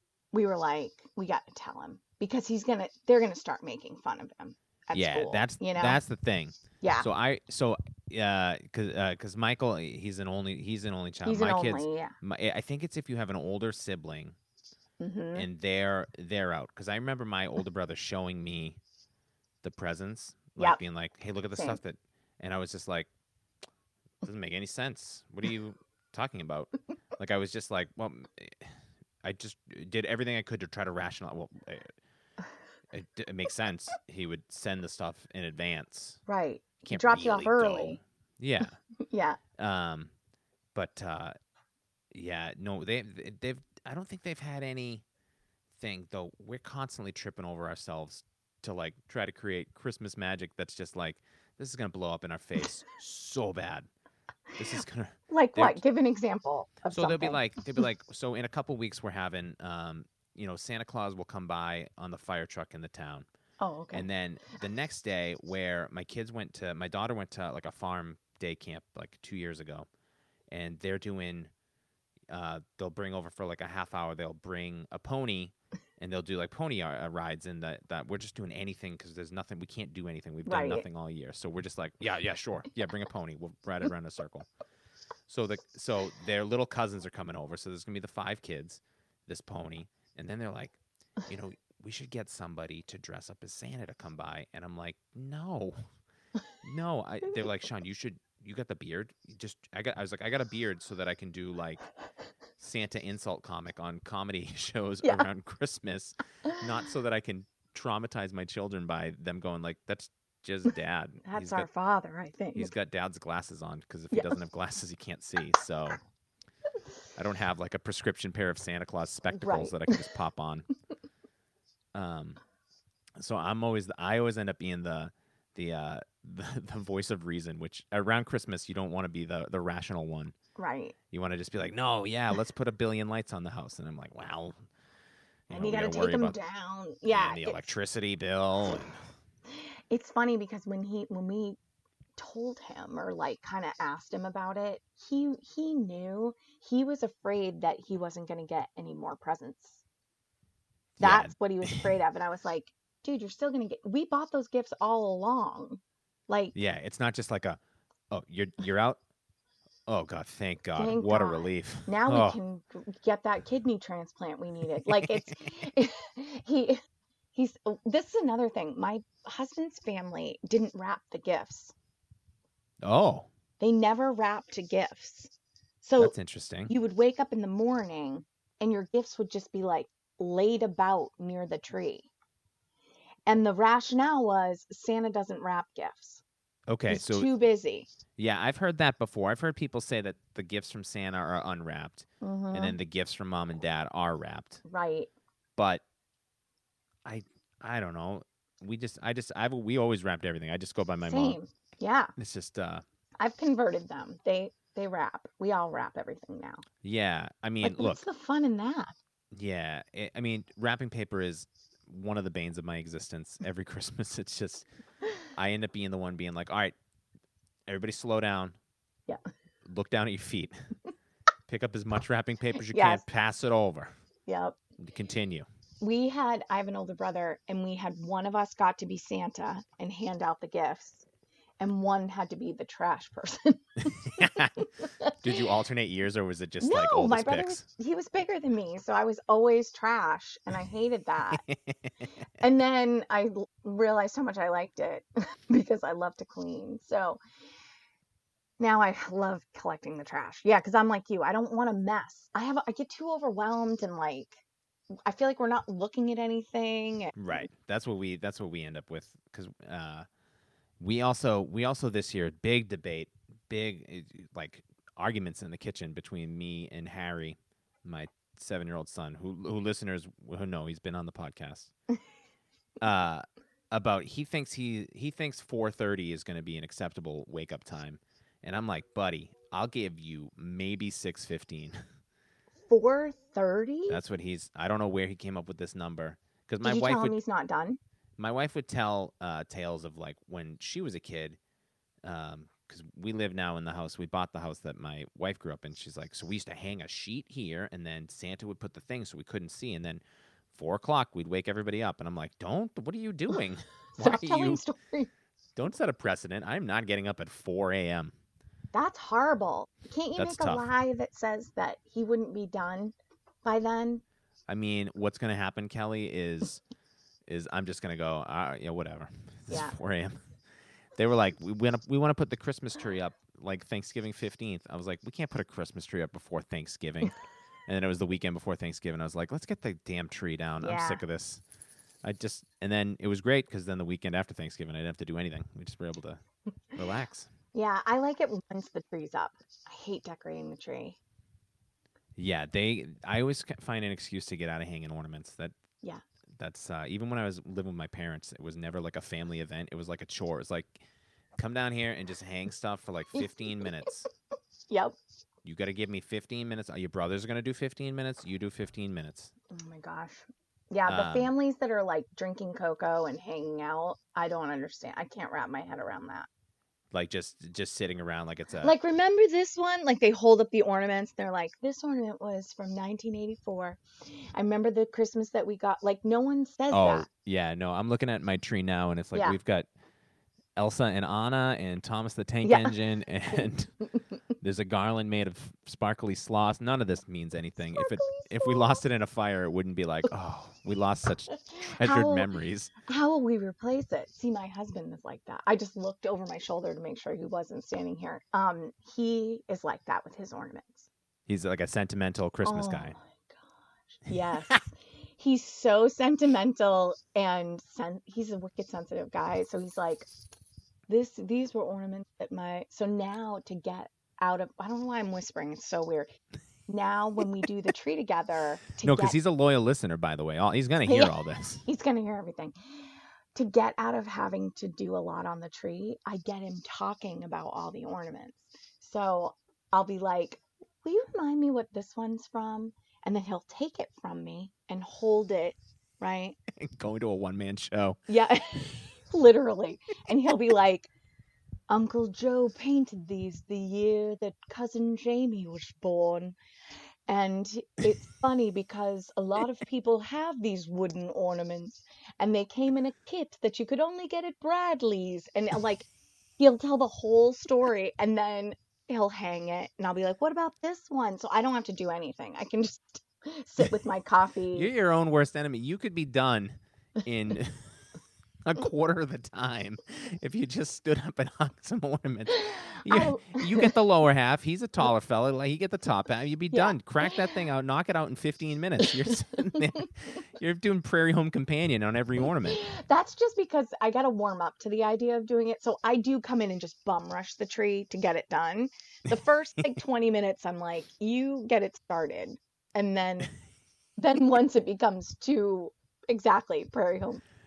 we were like, we got to tell him because he's going to they're going to start making fun of him at yeah, school, that's you know. that's the thing. yeah. So I so uh cuz uh, cuz Michael he's an only he's an only child. he's my an kids only, yeah. my, I think it's if you have an older sibling hmm and they're they're out cuz I remember my older brother showing me the presents like Yep. being like, "Hey, look at the Same. stuff that." And I was just like doesn't make any sense. What are you talking about? Like I was just like, well, m- eh, I just eh, did everything I could to try to rationalize. Well, eh, it, d- it makes sense. He would send the stuff in advance. Right. Can't drop you off really go. early. Yeah. Yeah. Um, but uh, yeah, no, they they- they've. I don't think they've had any thing though. We're constantly tripping over ourselves to like try to create Christmas magic that's just like this is gonna blow up in our face so bad. This is gonna Like They're- what? Give an example of so something. they'll be like they'll be like so in a couple weeks we're having um you know Santa Claus will come by on the fire truck in the town "Oh, okay." and then the next day, where my kids went to, my daughter went to like a farm day camp like two years ago, and they're doing, uh, they'll bring over for like a half hour. They'll bring a pony, and they'll do like pony uh, rides. And that that we're just doing anything because there's nothing we can't do anything. We've done Right. nothing all year, so we're just like, yeah, yeah, sure, yeah, bring a pony. We'll ride it around in a circle. So the so their little cousins are coming over. So there's gonna be the five kids, this pony, and then they're like, you know, we should get somebody to dress up as Santa to come by. And I'm like, no, no. I, they're like, Sean, you should. You got the beard. You Just I got. I was like, I got a beard so that I can do like Santa insult comic on comedy shows Yeah. around Christmas, not so that I can traumatize my children by them going like, that's just dad. That's He's our got- father, I think. He's got dad's glasses on because if Yeah. he doesn't have glasses, he can't see. So I don't have like a prescription pair of Santa Claus spectacles that Right. I can just pop on. Um, so I'm always I always end up being the the uh, the, the voice of reason, which around Christmas you don't want to be the the rational one. right. You want to just be like, no, yeah, let's put a billion lights on the house, and I'm like, wow. And you we got to gotta take worry him about- down. Yeah. and the it's- electricity bill. and- it's funny because when he when we told him or like kind of asked him about it he he knew he was afraid that he wasn't going to get any more presents Yeah, that's what he was afraid of and i was like dude you're still going to get we bought those gifts all along like Yeah, it's not just like a, oh, you're you're out. Oh God, thank God! Thank what a God. relief. now oh, we can g- get that kidney transplant we needed like it's he he's oh, this is another thing my husband's family didn't wrap the gifts Oh, they never wrapped gifts so that's interesting. you would wake up in the morning and your gifts would just be like laid about near the tree. And the rationale was Santa doesn't wrap gifts. okay, He's so too busy. yeah, I've heard that before. I've heard people say that the gifts from Santa are unwrapped, Mhm. and then the gifts from mom and dad are wrapped. right. But I I don't know. We just I just I've we always wrapped everything. I just go by my Same. mom. Yeah. It's just uh I've converted them. They they wrap. We all wrap everything now. yeah. I mean, Like, look, what's the fun in that? Yeah, i I mean, wrapping paper is one of the banes of my existence every Christmas. It's just I end up being the one being like, "All right, everybody slow down. Yeah. Look down at your feet. Pick up as much wrapping paper as you Yes. can. Pass it over. Yep. Continue." we had i have an older brother and we had one of us got to be santa and hand out the gifts and one had to be the trash person Did you alternate years or was it just no like oldest my brother picks? was he was bigger than me so i was always trash and i hated that and then i l- realized how much i liked it because i love to clean so now i love collecting the trash yeah because i'm like you i don't want to mess i have i get too overwhelmed and like i feel like we're not looking at anything Right. Mm-hmm. That's what we that's what we end up with cuz uh we also we also this year big debate, big eh, like arguments in the kitchen between me and Harry, my 7-year-old son who who listeners who know he's been on the podcast. uh about he thinks he he thinks 4:30 is going to be an acceptable wake up time. And I'm like, "Buddy, I'll give you maybe 6:15." four thirty. That's what he's. I don't know where he came up with this number because my Did you wife tell him would. he's not done? My wife would tell uh, tales of like when she was a kid, because we live now in the house. We bought the house that my wife grew up in. She's like, so we used to hang a sheet here, and then Santa would put the thing so we couldn't see, and then four o'clock we'd wake everybody up, and I'm like, don't. What are you doing? Why Stop are telling you? stories. Don't set a precedent. I'm not getting up at four a.m. That's horrible. Can't you That's make tough. a lie that says that he wouldn't be done by then? I mean, what's gonna happen, Kelly, is is I'm just gonna go, uh, yeah, whatever. It's Yeah. 4 a.m. They were like, we want to we want to put the Christmas tree up like Thanksgiving 15th. I was like, we can't put a Christmas tree up before Thanksgiving. and then it was the weekend before Thanksgiving. I was like, let's get the damn tree down. I'm Yeah. sick of this. I just and then it was great because then the weekend after Thanksgiving, I didn't have to do anything. We just were able to relax. Yeah, I like it once the tree's up. I hate decorating the tree. Yeah, they. I always c- find an excuse to get out of hanging ornaments. That. Yeah. That's uh, even when I was living with my parents, it was never like a family event. It was like a chore. It's like, come down here and just hang stuff for like 15 minutes. Yep. You got to give me 15 minutes. uh, Your brother's gonna do 15 minutes. You do 15 minutes. Oh my gosh. Yeah, the Um, families that are like drinking cocoa and hanging out, I don't understand. I can't wrap my head around that. Like just just sitting around like it's a. Like, remember this one? Like, they hold up the ornaments. They're like, this ornament was from 1984. I remember the Christmas that we got. Like, no one says oh that. yeah, no. I'm looking at my tree now, and it's like Yeah. we've got Elsa and Anna and Thomas the Tank Yeah. Engine, and there's a garland made of sparkly sloth. None of this means anything. if it if we lost it in a fire, it wouldn't be like, oh, we lost such treasured How- memories. How will we replace it? See, my husband is like that. I just looked over my shoulder to make sure he wasn't standing here. Um, he is like that with his ornaments. He's like a sentimental Christmas Oh guy. my gosh. Yes. he's so sentimental and sen- he's a wicked sensitive guy. So he's like, this these were ornaments that my so now to get out of I don't know why I'm whispering. It's so weird. Now when we do the tree together, to No, get because he's a loyal listener, by the way. All, he's gonna hear Yeah. all this. he's gonna hear everything. To get out of having to do a lot on the tree, I get him talking about all the ornaments. So I'll be like, Will you remind me what this one's from? And then he'll take it from me and hold it, right? Going to a one man show. Yeah, literally. And he'll be like, Uncle Joe painted these the year that cousin Jamie was born. And it's funny because a lot of people have these wooden ornaments and they came in a kit that you could only get at Bradley's. And uh, like, he'll tell the whole story and then he'll hang it. And I'll be like, what about this one? So I don't have to do anything. I can just sit with my coffee. You're your own worst enemy. You could be done in a quarter of the time if you just stood up and hung some ornaments. You, I- you get the lower half. He's a taller fella. Like he get the top half. You'd be Yeah. done. Crack that thing out. Knock it out in 15 minutes. You're sitting there. You're doing Prairie Home Companion on every ornament. That's just because I got to warm up to the idea of doing it. So I do come in and just bum rush the tree to get it done. The first like 20 minutes, I'm like, you get it started. And then, then once it becomes too exactly prairie home.